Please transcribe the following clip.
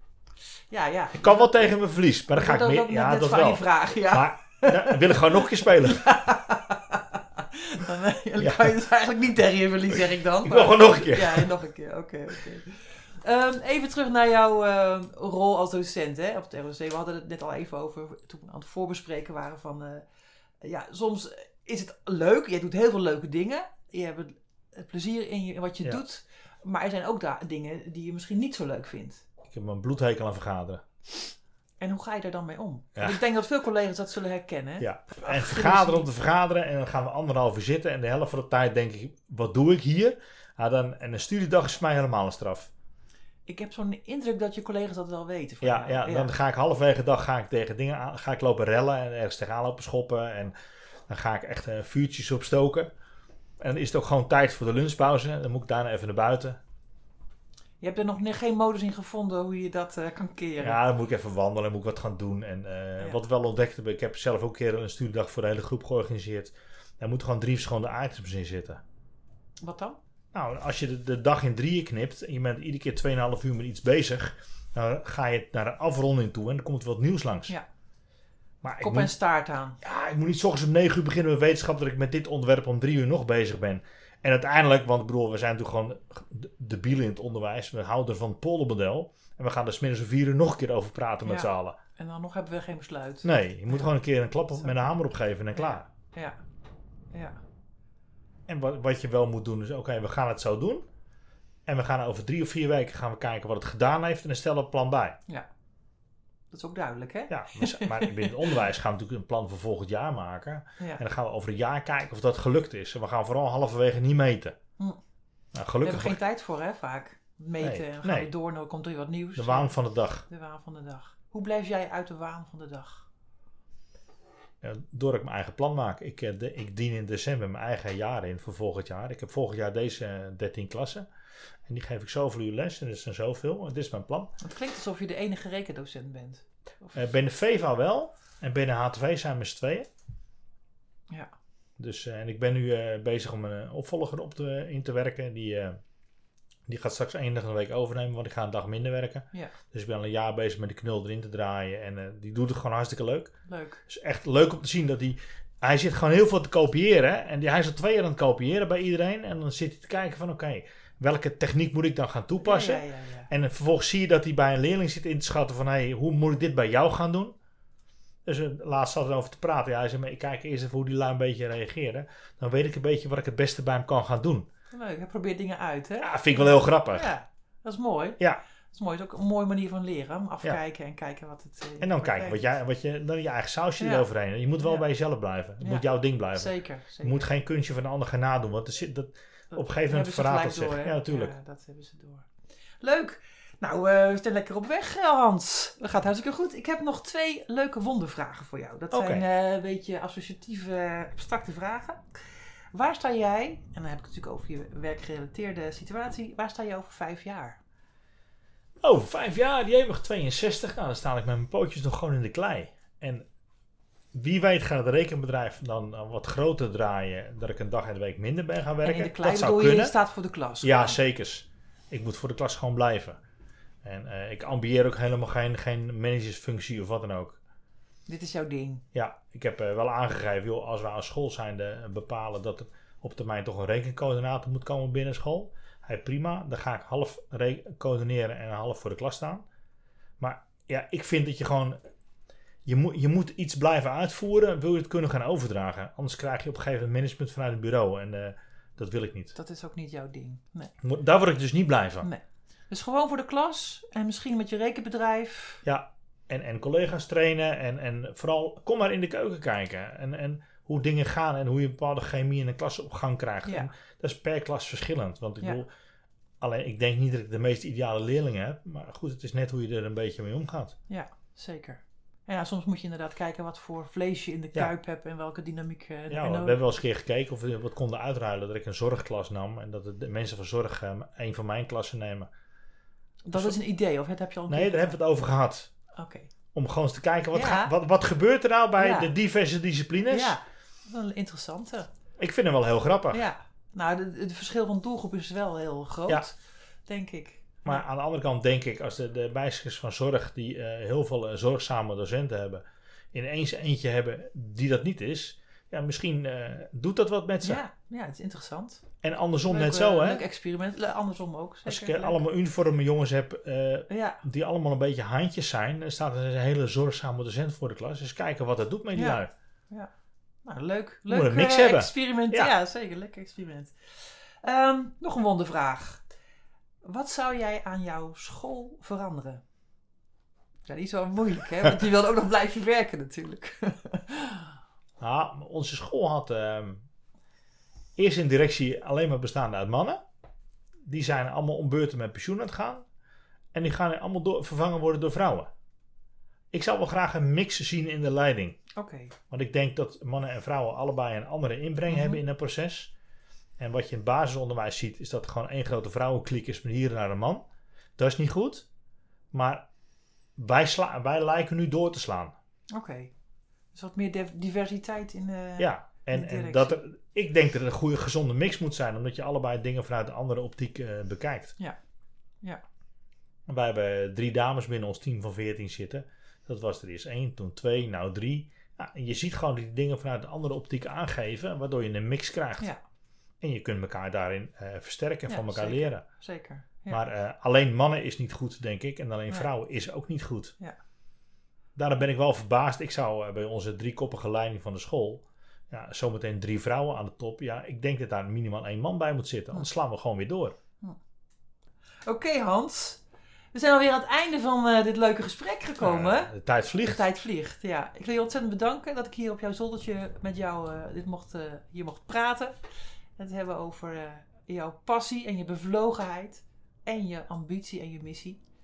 Ja, ja. Ik kan wel tegen mijn verlies, maar dan ga ik dat meer. Ja, net dat van die wel. vraag, ja. Maar dan wil ik gewoon nog een keer spelen. Dan eh, dan Ja. kan je dus eigenlijk niet tegen je verliezen, zeg ik dan. Ik maar- wil gewoon nog een keer. Ja, nog een keer. Oké, oké. Ehm, even terug naar jouw eh, rol als docent hè, op het ROC. We hadden het net al even over toen we aan het voorbespreken waren van... eh, ja, soms is het leuk. Jij doet heel veel leuke dingen. Je hebt het- het plezier in, je, in wat je Ja. doet. Maar er zijn ook da- dingen die je misschien niet zo leuk vindt. Ik heb mijn bloedhekel aan vergaderen. En hoe ga je daar dan mee om? Ja. Want Ik denk dat veel collega's dat zullen herkennen. Ja, en vergaderen om te vergaderen. En dan gaan we anderhalf uur zitten. En de helft van de tijd denk ik, wat doe ik hier? Ja, dan, en een studiedag is voor mij helemaal een straf. Ik heb zo'n indruk dat je collega's dat wel weten. van Ja, jou. ja, dan ga ik halverwege de dag ga ik tegen dingen aan, ga ik lopen rellen en ergens tegenaan lopen schoppen. En dan ga ik echt eh, vuurtjes opstoken. En dan is het ook gewoon tijd voor de lunchpauze. Dan moet ik daarna even naar buiten. Je hebt er nog ne- geen modus in gevonden hoe je dat eh, kan keren. Ja, dan moet ik even wandelen, dan moet ik wat gaan doen. En eh, Ja. wat ik wel ontdekt heb, ik heb zelf ook een keer een studiedag voor de hele groep georganiseerd. Daar moeten gewoon drie verschillende items in zitten. Wat dan? Nou, als je de, de dag in drieën knipt en je bent iedere keer 2,5 uur met iets bezig, dan ga je naar een afronding toe en dan komt er wat nieuws langs. Ja. Maar ik Kop en moet, staart aan. ja, ik moet niet 's ochtends om 9 uur beginnen met wetenschap dat ik met dit onderwerp om 3 uur nog bezig ben. En uiteindelijk, want ik bedoel, we zijn natuurlijk gewoon de- debielen in het onderwijs. We houden van het poldermodel. En we gaan er smiddags om 4 uur nog een keer over praten met Ja. z'n allen. En dan nog hebben we geen besluit. Nee, je moet gewoon een keer een klap op, Zo. met een hamer opgeven en klaar. Ja. Ja. En wat, wat je wel moet doen is, oké, we gaan het zo doen. En we gaan over drie of vier weken gaan we kijken wat het gedaan heeft. En dan stellen we een plan bij. Dat is ook duidelijk, hè? Ja, maar s- maar binnen het onderwijs gaan we natuurlijk een plan voor volgend jaar maken. Ja. En dan gaan we over een jaar kijken of dat gelukt is. En we gaan vooral halverwege niet meten. Hm. Nou, We gelukkig hebben geen tijd voor, hè, vaak. Meten Nee, en dan gaan nee. we door en dan komt er weer wat nieuws. de waan van de dag. De waan van de dag. Hoe blijf jij uit de waan van de dag? Ja, Door ik mijn eigen plan maak. Ik, eh, de- ik dien in december mijn eigen jaar in voor volgend jaar. Ik heb volgend jaar deze eh, 13 klassen. En die geef ik zoveel uur les. En dat zijn zoveel. En dit is mijn plan. Het klinkt alsof je de enige rekendocent bent. Of- Eh, binnen VEVA wel. En binnen H2 zijn we z'n tweeën. Ja. Dus, eh, en ik ben nu eh, bezig om een eh, opvolger op te, in te werken. Die, eh, die gaat straks één dag in de week overnemen, want ik ga een dag minder werken. Ja. Dus ik ben al een jaar bezig met de knul erin te draaien. En eh, die doet het gewoon hartstikke leuk. Leuk. Dus echt leuk om te zien dat hij... Hij zit gewoon heel veel te kopiëren. En die, hij is al twee jaar aan het kopiëren bij iedereen. En dan zit hij te kijken van oké, welke techniek moet ik dan gaan toepassen? Ja, ja, ja, ja. En vervolgens zie je dat hij bij een leerling zit in te schatten van... Hey, hoe moet ik dit bij jou gaan doen? Dus eh, laatst zat erover te praten. Ja, hij zei, maar ik kijk eerst even hoe die lui een beetje reageren. Dan weet ik een beetje wat ik het beste bij hem kan gaan doen. Leuk. Hij probeert dingen uit, hè? Ja, vind ik wel heel grappig. Ja. Dat is mooi. Ja. Dat is mooi. Dat is ook een mooie manier van leren. Afkijken en kijken wat het... eh, En dan kijken werkt. wat, jij, wat je... Dan je eigen sausje Ja. eroverheen. Je moet wel Ja. bij jezelf blijven. Het Ja. moet jouw ding blijven. Zeker, Je zeker. moet geen kunstje van de ander gaan nadoen. Want er zit, dat, op een gegeven moment hebben ze verraadt gelijk dat zich. door, hè? Ja, natuurlijk. dat hebben ze door. Leuk. Nou, eh, we zijn lekker op weg, eh, Hans. Dat gaat hartstikke goed. Ik heb nog twee leuke wondervragen voor jou. Dat Oké. zijn eh, een beetje associatieve, eh, abstracte vragen. Waar sta jij, en dan heb ik het natuurlijk over je werkgerelateerde situatie, waar sta jij over vijf jaar? Oh, vijf jaar, jemig 62. Nou, dan sta ik met mijn pootjes nog gewoon in de klei. En wie weet gaat het rekenbedrijf dan eh, wat groter draaien, dat ik een dag en de week minder ben gaan werken. en in de kleine dat zou bedoel je, kunnen. je staat voor de klas. Ja, zekers. Ik moet voor de klas gewoon blijven. En eh, ik ambieer ook helemaal geen, geen managersfunctie of wat dan ook. Dit is jouw ding. Ja, ik heb eh, wel aangegeven, joh, als we aan school zijnde eh, bepalen dat er op termijn toch een rekencoördinator moet komen binnen school. Hij prima, dan ga ik half re- coördineren en half voor de klas staan. Maar ja, ik vind dat je gewoon, je, moet je moet iets blijven uitvoeren, wil je het kunnen gaan overdragen. Anders krijg je op een gegeven moment management vanuit het bureau en eh, dat wil ik niet. Dat is ook niet jouw ding. Nee. Mo- Daar word ik dus niet blij van. nee. Dus gewoon voor de klas en misschien met je rekenbedrijf. Ja, en, en collega's trainen en, en vooral kom maar in de keuken kijken. En, en hoe dingen gaan en hoe je bepaalde chemie in een klas op gang krijgt. Ja. En dat is per klas verschillend. Want ik Ja. bedoel, alleen ik denk niet dat ik de meest ideale leerling heb. Maar goed, het is net hoe je er een beetje mee omgaat. Ja, zeker. En ja, soms moet je inderdaad kijken wat voor vlees je in de Ja. kuip hebt en welke dynamiek eh, heb je Ja, we nodig hebben wel eens een keer gekeken of we wat konden uitruilen. Dat ik een zorgklas nam en dat de- de mensen van zorg eh, een van mijn klassen nemen. Dat is een idee, of het heb je al een Nee, keer daar hebben we het over gehad. gedaan? Oké. Om gewoon eens te kijken, wat, Ja. ga- wat, wat gebeurt er nou bij Ja. de diverse disciplines? Ja, wel een interessante. Ik vind hem wel heel grappig. Ja. Nou, de- het verschil van doelgroep is wel heel groot, Ja. denk ik. Maar aan de andere kant denk ik, als de, de meisjes van zorg, die eh, heel veel eh, zorgzame docenten hebben, ineens eentje hebben die dat niet is, ja, misschien eh, doet dat wat met ze. Ja, ja, het is interessant. En andersom Leuk, net eh, zo, hè? Leuk experiment. Le- Andersom ook, zeker. als ik eh, Leuk. allemaal uniforme jongens heb eh, Ja, die allemaal een beetje handjes zijn, dan staat er een hele zorgzame docent voor de klas. Dus kijken wat dat doet met die Ja. lui. nou, leuk. Moet Leuk een mix eh, hebben. experiment. Ja. Ja. zeker. Lekker experiment. Ehm, nog een wondervraag. Wat zou jij aan jouw school veranderen? Ja, die is wel moeilijk, hè? Want je wilde ook nog blijven werken natuurlijk. Nou, onze school had ehm, eerst in directie alleen maar bestaande uit mannen. Die zijn allemaal om beurten met pensioen aan het gaan. En die gaan allemaal door, vervangen worden door vrouwen. Ik zou wel graag een mix zien in de leiding. Oké. Want ik denk dat mannen en vrouwen allebei een andere inbreng Mhm. hebben in het proces. En wat je in het basisonderwijs ziet, is dat er gewoon één grote vrouwenkliek is van hier naar een man. Dat is niet goed. Maar wij, sla- wij lijken nu door te slaan. Oké. Dus wat meer div- diversiteit in. eh, Ja, en, Met en directie. dat er, ik denk dat er een goede, gezonde mix moet zijn, omdat je allebei dingen vanuit een andere optiek eh, bekijkt. Ja. Ja. En Wij hebben drie dames binnen ons team van 14 zitten. Dat was er eerst één, toen twee, nou drie. Ja, en je ziet gewoon die dingen vanuit een andere optiek aangeven, waardoor je een mix krijgt. Ja. En je kunt elkaar daarin eh, versterken, Ja, van elkaar zeker. leren. Zeker. Ja. Maar eh, alleen mannen is niet goed, denk ik. En alleen Nee. vrouwen is ook niet goed. Ja. Daarom ben ik wel verbaasd. Ik zou eh, bij onze driekoppige leiding van de school... Ja, zometeen drie vrouwen aan de top. Ja, ik denk dat daar minimaal één man bij moet zitten. Anders slaan we gewoon weer door. Oké, Hans. We zijn alweer aan het einde van eh, dit leuke gesprek gekomen. Eh, de tijd de vliegt. tijd vliegt, ja. Ik wil je ontzettend bedanken dat ik hier op jouw zoldertje met jou eh, dit mocht, eh, hier mocht praten. Het hebben over eh, jouw passie en je bevlogenheid. En je ambitie en je missie.